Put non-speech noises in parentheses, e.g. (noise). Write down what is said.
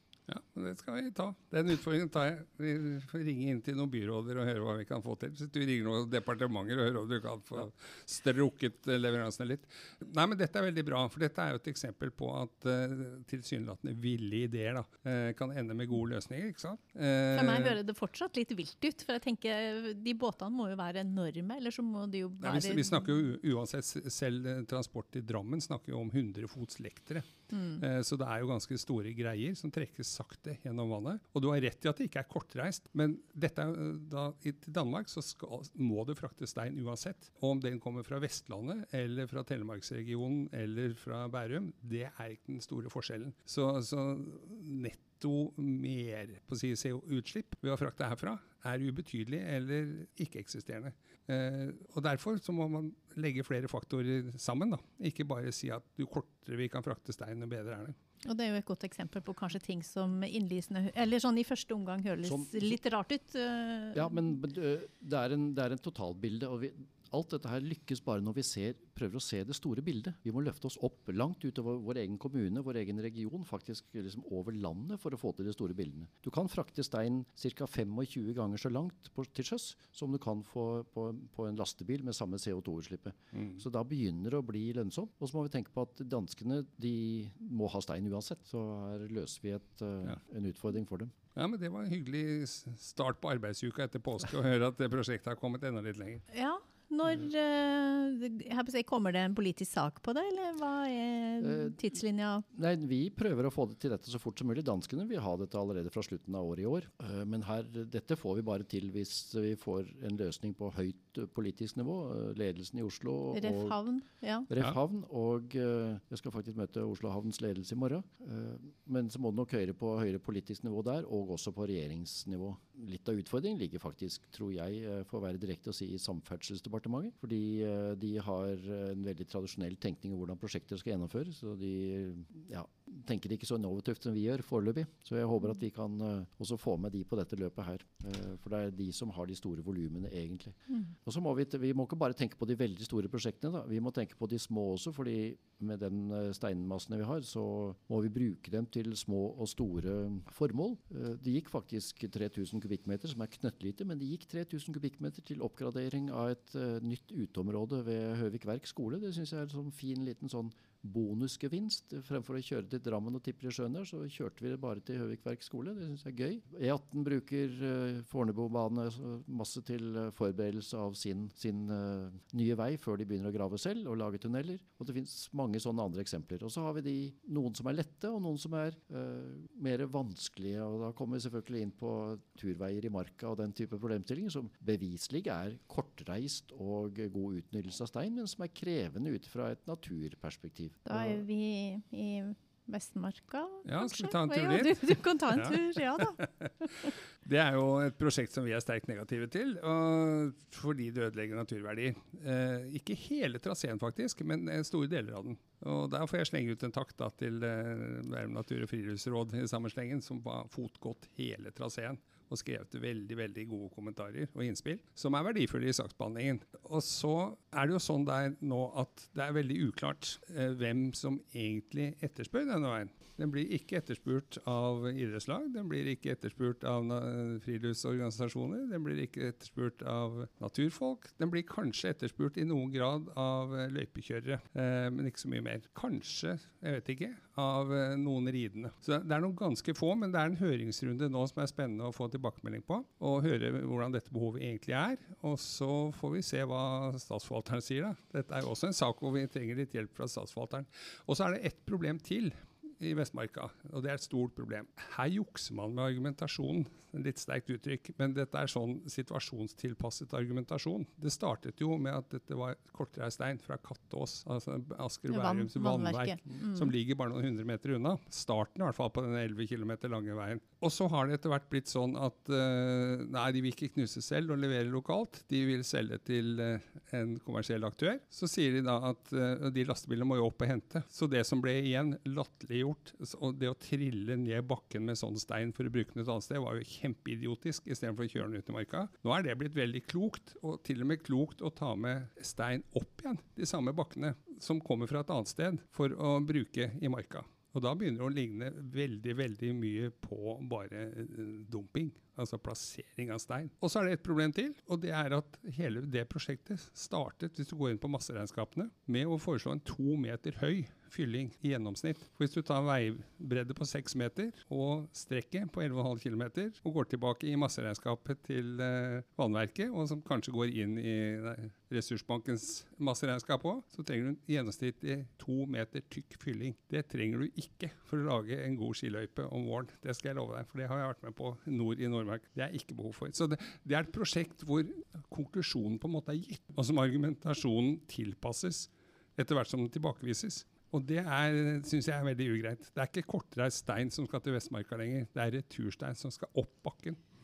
Ja, det skal vi ta. Den utfordringen tar jeg. Vi får ringe inn til noen byråder og høre hva vi kan få til. Hvis du ringer noen departementer og hører om du kan få strukket leveransene litt. Nei, men Dette er veldig bra, for dette er jo et eksempel på at uh, tilsynelatende ville ideer da, uh, kan ende med gode løsninger. ikke sant? Uh, for meg høres det fortsatt litt vilt ut. For jeg tenker de båtene må jo være enorme, eller så må de jo være Nei, vi, vi, snakker jo uansett, selv transport til Drammen snakker jo om 100 fots lektere. Mm. så det er jo ganske store greier som trekkes sakte gjennom vannet. Og du har rett i at det ikke er kortreist, men dette eh, da, i, Danmark så skal, må det fraktes stein uansett. Og om den kommer fra Vestlandet eller fra Telemarksregionen eller fra Bærum, det er ikke den store forskjellen. Så, så netto mer på si, CO-utslipp ved å frakte herfra er ubetydelig eller ikke-eksisterende. Eh, og Derfor så må man legge flere faktorer sammen. da. Ikke bare si at jo kortere vi kan frakte stein, jo bedre er det. Og Det er jo et godt eksempel på kanskje ting som innlysende, eller sånn i første omgang høres som, litt rart ut. Uh. Ja, men det er en, det er en totalbilde. og vi, alt dette her lykkes bare når vi ser, prøver å se det store bildet. Vi må løfte oss opp langt utover vår egen kommune, vår egen region, faktisk liksom over landet for å få til de store bildene. Du kan frakte stein ca. 25 ganger så langt på, til sjøs som du kan få på, på en lastebil med samme CO2-utslippet. Så da begynner det å bli lønnsomt. Og så må vi tenke på at danskene de må ha stein uansett. Så her løser vi et, eh, Ja. en utfordring for dem. Ja, men Det var en hyggelig start på arbeidsuka etter påske å høre at det prosjektet har kommet enda litt lenger. Ja, når eh, på å si, Kommer det en politisk sak på det, eller hva er Eh, tidslinja? Nei, Vi prøver å få det til dette så fort som mulig. Danskene vil ha dette allerede fra slutten av året i år. Eh, Men her, dette får vi bare til hvis vi får en løsning på høyt eh, politisk nivå. Eh, Ledelsen i Oslo Ref havn? Ja. Ref havn, og eh, jeg skal faktisk møte Oslo havns ledelse i morgen. Eh, men så må det nok høyere på høyere politisk nivå der, og også på regjeringsnivå. Litt av utfordringen ligger faktisk, tror jeg, eh, for å være direkte å si, i Samferdselsdepartementet. Fordi eh, de har eh, en veldig tradisjonell tenkning om hvordan prosjekter skal gjennomføres. Så de ja, tenker ikke så innovativt som vi gjør foreløpig. Så jeg håper at vi kan eh, også få med de på dette løpet her. Eh, for det er de som har de store volumene, egentlig. Og så må vi, vi må ikke bare tenke på de veldig store prosjektene, da. vi må tenke på de små også. fordi med den eh, steinmassene vi har, så må vi bruke dem til små og store formål. Det gikk faktisk 3000 kubikkmeter, som er knøttlite, men det gikk 3000 kubikkmeter til oppgradering av et nytt uteområde ved Høvik Verk skole. Det syns jeg er en sånn fin liten sånn bonusgevinst. Fremfor å kjøre til Drammen og tippe i sjøen der, så kjørte vi det bare til Høvik Verk skole. Det syns jeg er gøy. E18 bruker uh, Fornebubane masse til eh, forberedelse av sin, sin eh, nye vei før de begynner å grave selv og lage tunneler. Og det finnes mange sånne andre eksempler. Og så har vi de, noen som er lette, og noen som er uh, mer vanskelige. Og da kommer vi selvfølgelig inn på turveier i marka og den type problemstillinger som beviselig er kortreist og god utnyttelse av stein, men som er krevende ut fra et naturperspektiv. Da er vi i Vestmarka, Ja, skal vi kanskje? ta en tur ja. Du, du kan ta en tur, ja da. (laughs) Det er jo et prosjekt som vi er sterkt negative til, fordi det ødelegger naturverdier. Eh, ikke hele traseen faktisk, men eh, store deler av den. Og Der får jeg slenge ut en takk da, til eh, Bærum natur- og friluftsråd i samme slengen, som har fotgått hele traseen og skrevet veldig veldig gode kommentarer og innspill, som er verdifulle i saksbehandlingen. Og så er det jo sånn der nå at det er veldig uklart eh, hvem som egentlig etterspør denne veien. Den blir ikke etterspurt av idrettslag, den blir ikke etterspurt av friluftsorganisasjoner, den blir ikke etterspurt av naturfolk. Den blir kanskje etterspurt i noen grad av eh, løypekjørere, eh, men ikke så mye mer. Kanskje, jeg vet ikke, av eh, noen ridende. Så det er noen ganske få, men det er en høringsrunde nå som er spennende å få tilbakemelding på, og høre hvordan dette behovet egentlig er. Og så får vi se hva statsforvalteren sier. da. Dette er jo også en sak hvor vi trenger litt hjelp fra statsforvalteren. Og så er det ett problem til i Vestmarka, og det er et stort problem. Her jukser man med argumentasjonen. Litt sterkt uttrykk, men dette er sånn situasjonstilpasset argumentasjon. Det startet jo med at dette var kortreist stein fra Kattås, altså Asker og Bærums vannverk, Mm. som ligger bare noen hundre meter unna. Starten i hvert fall på den 11 km lange veien. Og så har det etter hvert blitt sånn at uh, nei, de vil ikke knuse selv og levere lokalt. De vil selge til uh, en kommersiell aktør. Så sier de da at uh, de lastebilene må jo opp og hente. Så det som ble igjen latterliggjort, s- og det å trille ned bakken med sånn stein for å bruke den et annet sted, var jo kjempeidiotisk istedenfor å kjøre den ut i marka. Nå er det blitt veldig klokt, og til og med klokt å ta med stein opp igjen, de samme bakkene, som kommer fra et annet sted, for å bruke i marka. Og da begynner det å ligne veldig veldig mye på bare eh, dumping. Altså plassering av stein. Og så er det et problem til, og det er at hele det prosjektet startet, hvis du går inn på masseregnskapene, med å foreslå en to meter høy fylling i gjennomsnitt. For hvis du tar veibredde på 6 meter og strekket på 11,5 km, og går tilbake i masseregnskapet til eh, vannverket, og som kanskje går inn i Ressursbankens masseregnskap òg, så trenger du en gjennomsnittlig to meter tykk fylling. Det trenger du ikke for å lage en god skiløype om våren. Det skal jeg love deg, for det har jeg vært med på nord i Nordmark. Det er ikke behov for. Så det, det er et prosjekt hvor konklusjonen på en måte er gitt, og som argumentasjonen tilpasses etter hvert som den tilbakevises. Og det syns jeg er veldig ugreit. Det er ikke kortreist stein som skal til Vestmarka lenger, det er returstein som skal opp bakken.